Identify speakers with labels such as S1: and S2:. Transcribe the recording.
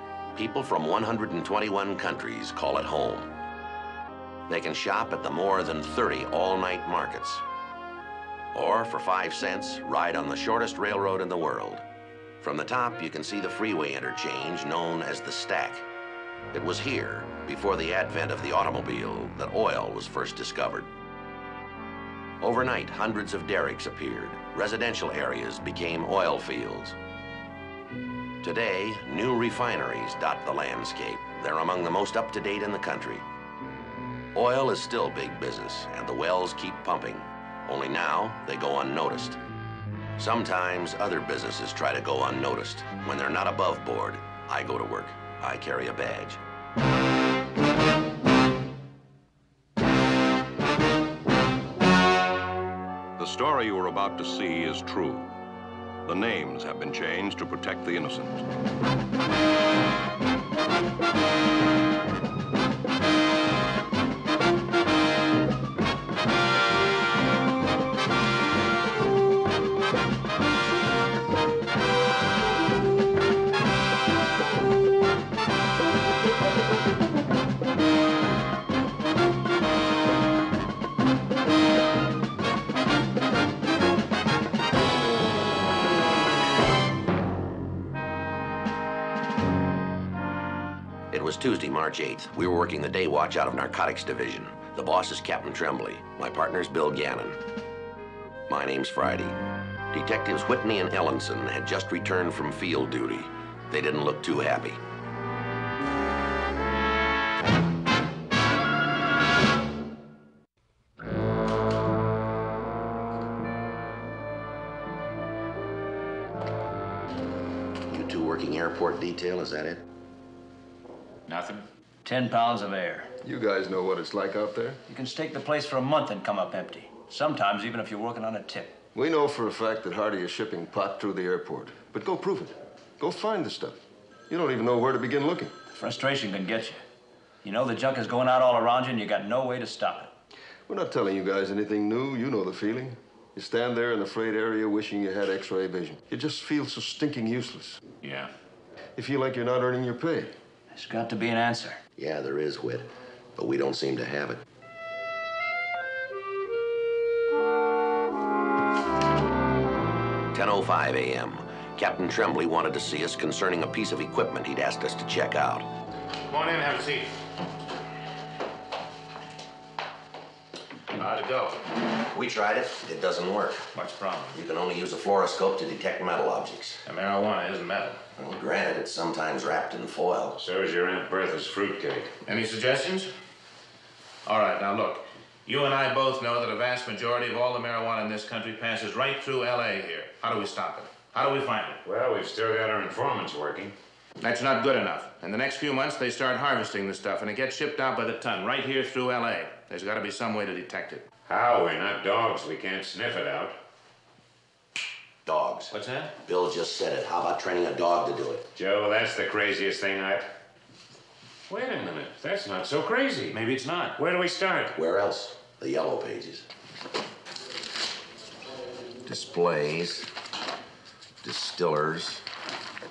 S1: People from 121 countries call it home. They can shop at the more than 30 all-night markets. Or for five cents, ride on the shortest railroad in the world. From the top, you can see the freeway interchange known as the Stack. It was here, before the advent of the automobile, that oil was first discovered. Overnight, hundreds of derricks appeared. Residential areas became oil fields. Today, new refineries dot the landscape. They're among the most up-to-date in the country. Oil is still big business, and the wells keep pumping. Only now, they go unnoticed. Sometimes other businesses try to go unnoticed. When they're not above board, I go to work. I carry a badge.
S2: The story you are about to see is true. The names have been changed to protect the innocent.
S1: Was Tuesday, March 8th. We were working the day watch out of Narcotics Division. The boss is Captain Trembly. My partner's Bill Gannon. My name's Friday. Detectives Whitney and Ellenson had just returned from field duty. They didn't look too happy. You two working airport detail, is that it?
S3: Nothing.
S4: Ten pounds of air.
S5: You guys know what it's like out there?
S4: You can stake the place for a month and come up empty. Sometimes even if you're working on a tip.
S5: We know for a fact that Hardy is shipping pot through the airport. But go prove it. Go find the stuff. You don't even know where to begin looking.
S4: Frustration can get you. You know the junk is going out all around you and you got no way to stop it.
S5: We're not telling you guys anything new. You know the feeling. You stand there in the freight area wishing you had x-ray vision. You just feel so stinking useless.
S3: Yeah.
S5: You feel like you're not earning your pay.
S4: There's got to be an answer.
S1: Yeah, there is, wit, but we don't seem to have it. Ten oh five a.m. Captain Trembly wanted to see us concerning a piece of equipment he'd asked us to check out.
S3: Come on in, have a seat. How'd it go?
S1: We tried it. It doesn't work.
S3: What's the problem?
S1: You can only use a fluoroscope to detect metal objects.
S3: The marijuana isn't metal.
S1: Well, granted, it's sometimes wrapped in foil.
S6: So is your Aunt Bertha's fruitcake.
S3: Any suggestions? All right, now look. You and I both know that a vast majority of all the marijuana in this country passes right through L.A. here. How do we stop it? How do we find it?
S6: Well, we've still got our informants working.
S3: That's not good enough. In the next few months, they start harvesting the stuff, and it gets shipped out by the ton right here through L.A. There's got to be some way to detect it.
S6: How? We're not dogs. We can't sniff it out.
S1: Dogs.
S3: What's that?
S1: Bill just said it. How about training a dog to do it?
S6: Joe, that's the craziest thing I've... Wait a minute. That's not so crazy.
S3: Maybe it's not.
S6: Where do we start?
S1: Where else? The yellow pages. Displays. Distillers.